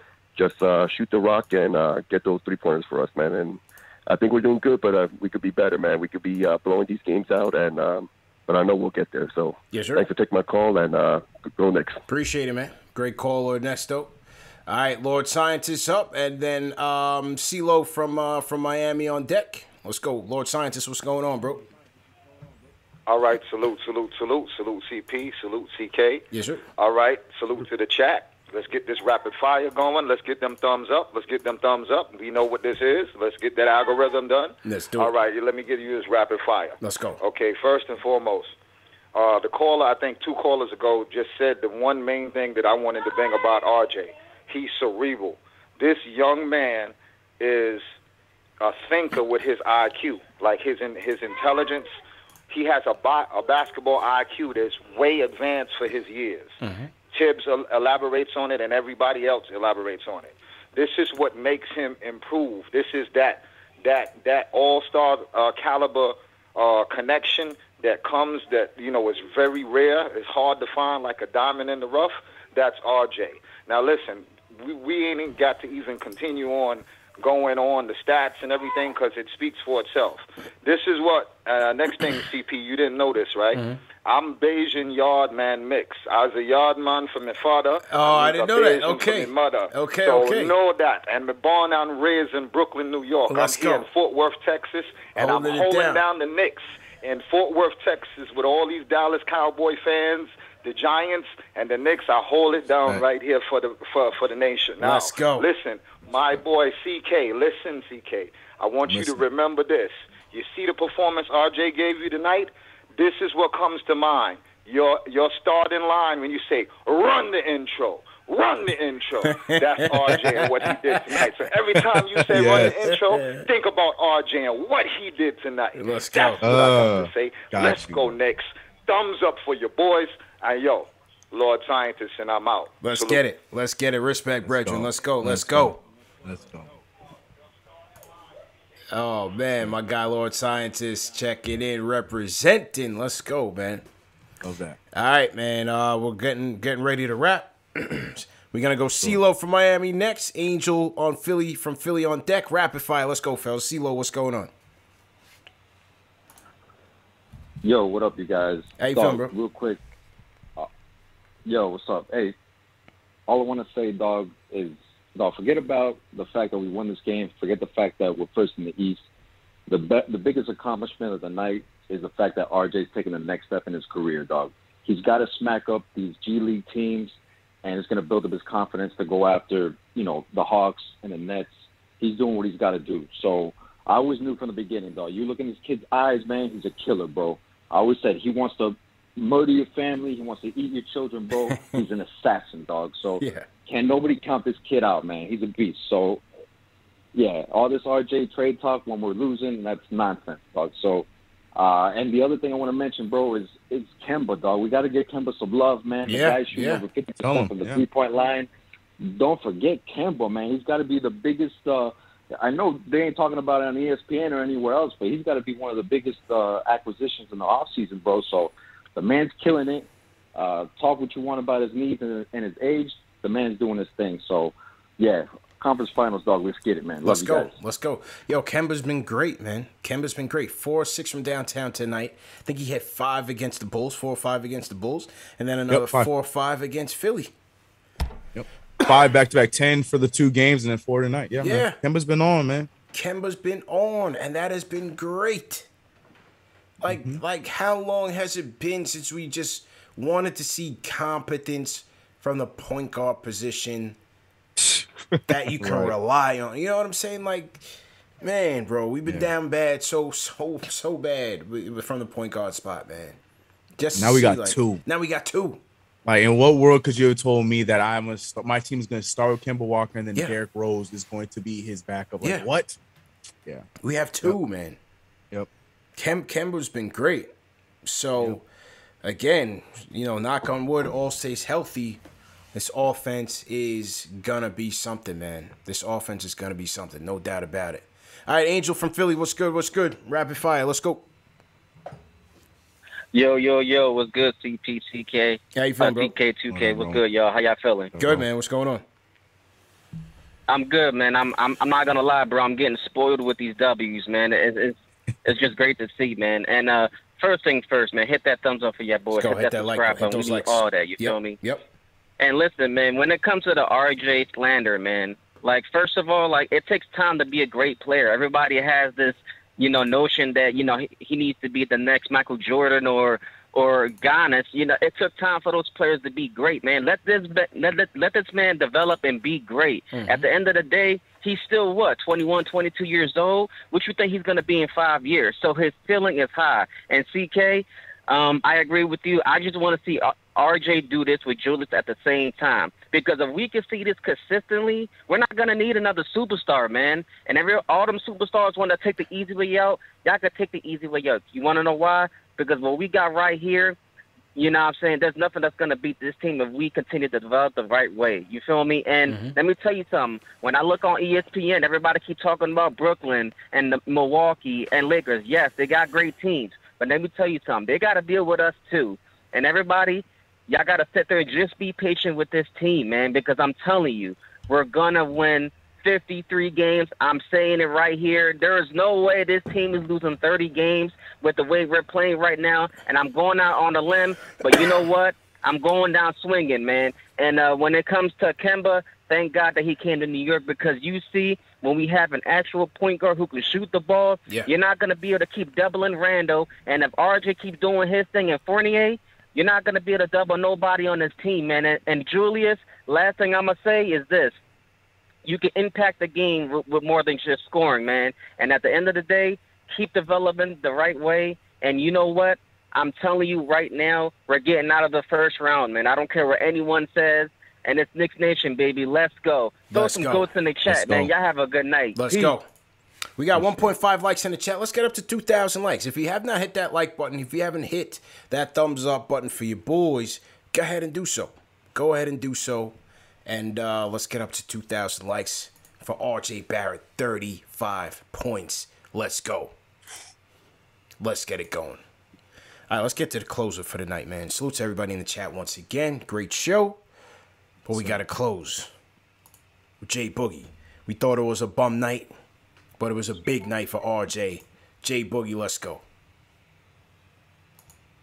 just uh, shoot the rock and uh, get those three pointers for us, man. And I think we're doing good, but uh, we could be better, man. We could be uh, blowing these games out, and um, but I know we'll get there. So Yes, sir. thanks for taking my call, and uh, go next. Appreciate it, man. Great call, Ernesto. All right, Lord Scientist up, and then um, CeeLo from uh, from Miami on deck. Let's go, Lord Scientist. What's going on, bro? All right, salute, salute, salute, salute CP, salute CK. Yes, sir. All right, salute to the chat. Let's get this rapid fire going. Let's get them thumbs up. Let's get them thumbs up. We know what this is. Let's get that algorithm done. Let's do All it. right, let me give you this rapid fire. Let's go. Okay, first and foremost, uh, the caller, I think two callers ago, just said the one main thing that I wanted to bring about RJ. He's cerebral. This young man is a thinker with his IQ, like his in, his intelligence. He has a, bi- a basketball IQ that's way advanced for his years. Thibs elaborates on it, and everybody else elaborates on it. This is what makes him improve. This is that that that all star uh, caliber uh, connection that comes that you know is very rare. It's hard to find, like a diamond in the rough. That's RJ. Now listen, we, we ain't got to even continue on going on the stats and everything because it speaks for itself. This is what uh, next thing, CP. You didn't this, right? I'm Bajan yard man mix. I was a yard man from my father. Oh, I didn't know that. Bajan from Okay. my mother. Okay, so okay. know that. And me born and raised in Brooklyn, New York. Let's I'm here go. in Fort Worth, Texas, and Holding I'm holding down. down the Knicks in Fort Worth, Texas, with all these Dallas Cowboy fans, the Giants, and the Knicks. I hold it down right, here for the for for the nation. Now, Let's go. Listen, my boy CK. Listen, CK. I want you to remember this. You see the performance RJ gave you tonight. This is what comes to mind. Your your starting line when you say run the intro. Run the intro. That's RJ and what he did tonight. So every time you say run the intro, think about RJ and what he did tonight. Let's That's go. what I Uh, got to say. Let's you. go next. Thumbs up for your boys. And yo, Lord Scientist, and I'm out. Let's Salute. get it. Let's get it. Respect, brethren. Let's go. Let's, Let's go. Let's go. Oh man, my guy Lord Scientist checking in, representing. Let's go, man. Okay. All right, man. Uh, we're getting getting ready to wrap. we're gonna go CeeLo from Miami next. Angel on Philly from Philly on deck. Rapid fire. Let's go, fellas. CeeLo, what's going on? Yo, what up, you guys? How you feeling, bro? Real quick. Uh, yo, what's up? Hey, all I want to say, dog, is dog. Forget about the fact that we won this game. Forget the fact that we're first in the East. The be- the biggest accomplishment of the night is the fact that RJ's taking the next step in his career, dog. He's got to smack up these G League teams, and it's going to build up his confidence to go after, you know, the Hawks and the Nets. He's doing what he's got to do. So I always knew from the beginning, dog. You look in this kid's eyes, man. He's a killer, bro. I always said he wants to murder your family. He wants to eat your children, bro. He's an assassin, dog. So Yeah. Can nobody count this kid out, man. He's a beast. So yeah, all this RJ trade talk when we're losing, that's nonsense, dog. So uh and the other thing I want to mention, bro, is is Kemba, dog. We got to get Kemba some love, man. The Yeah, guy shooting yeah. over 50% from the yeah. three point line. Don't forget Kemba, man. He's got to be the biggest. uh I know they ain't talking about it on ESPN or anywhere else, but he's got to be one of the biggest uh acquisitions in the off season, bro. So the man's killing it. Uh, talk what you want about his needs and, and his age. The man's doing his thing. So, yeah, conference finals, dog. Let's get it, man. Love Let's you go. guys. Let's go. Yo, Kemba's been great, man. Kemba's been great. Four six from downtown tonight. I think he had five against the Bulls, four or five against the Bulls, and then another five. four or five against Philly. Yep. Five back to back, ten for the two games, and then four tonight. Yeah, Yeah. man. Kemba's been on, man. Kemba's been on, and that has been great. Like, Mm-hmm. like how long has it been since we just wanted to see competence from the point guard position that you can Right. rely on? You know what I'm saying? Like, man, bro, we've been down bad, so so so bad from the point guard spot, man. Just Now we see, got like- two. Now we got two. Like, in what world could you have told me that I'm start, my team's gonna start with Kemba Walker and then Yeah. Derrick Rose is going to be his backup? Like, Yeah. what? Yeah. We have two, man. Yep. Kem Kemba's been great. So again, you know, knock on wood, all stays healthy. This offense is gonna be something, man. This offense is gonna be something, no doubt about it. All right, Angel from Philly, what's good? What's good? Rapid fire, let's go. Yo, yo, yo, what's good, CPCK? How you feeling, uh, bro? DK2K, what's good, y'all? How y'all feeling? Good, man. What's going on? I'm good, man. I'm, I'm, I'm not gonna lie, bro. I'm getting spoiled with these W's, man. It's, it's, it's just great to see, man. And uh, first things first, man. Hit that thumbs up for your boy. Let's go. Hit, Hit that that like subscribe button. Hit button. those We need likes. all that. You Yep. feel me? Yep. And listen, man, when it comes to the RJ slander, man, like first of all, like it takes time to be a great player. Everybody has this, you know, notion that you know he, he needs to be the next Michael Jordan or or Giannis, you know, it took time for those players to be great, man. Let this be- let, let, let this man develop and be great. Mhm. At the end of the day, he's still what 21, 22 years old. What you think he's going to be in five years? So his ceiling is high. And CK, um, I agree with you. I just want to see uh, RJ do this with Julius at the same time because if we can see this consistently, we're not going to need another superstar, man. And every all them superstars want to take the easy way out. Y'all could take the easy way out. You want to know why? Because what we got right here, you know what I'm saying? There's nothing that's going to beat this team if we continue to develop the right way. You feel me? And mm-hmm. let me tell you something. When I look on ESPN, everybody keep talking about Brooklyn and the Milwaukee and Lakers. Yes, they got great teams. But let me tell you something. They got to deal with us too. And everybody, y'all got to sit there and just be patient with this team, man, because I'm telling you, we're going to win 53 games. I'm saying it right here. There is no way this team is losing 30 games with the way we're playing right now. And I'm going out on a limb, but you know what? I'm going down swinging, man. And uh, when it comes to Kemba, thank God that he came to New York because you see, when we have an actual point guard who can shoot the ball, Yeah. you're not going to be able to keep doubling Randle. And if RJ keeps doing his thing and Fournier, you're not going to be able to double nobody on this team, man. And, and Julius, last thing I'm going to say is this you can impact the game with, with more than just scoring, man. And at the end of the day, keep developing the right way. And you know what? I'm telling you right now, we're getting out of the first round, man. I don't care what anyone says. And it's Knicks Nation, baby. Let's go. Throw Let's some go. goats in the chat, man. Y'all have a good night. Let's Peace. go. We got 1.5 likes in the chat. Let's get up to 2,000 likes. If you have not hit that like button, if you haven't hit that thumbs up button for your boys, go ahead and do so. Go ahead and do so. And uh, let's get up to 2,000 likes for RJ Barrett. 35 points. Let's go. Let's get it going. All right, let's get to the closer for the night, man. Salute to everybody in the chat once again. Great show. But we got to close with Jay Boogie. We thought it was a bum night, but it was a big night for RJ. Jay Boogie, let's go.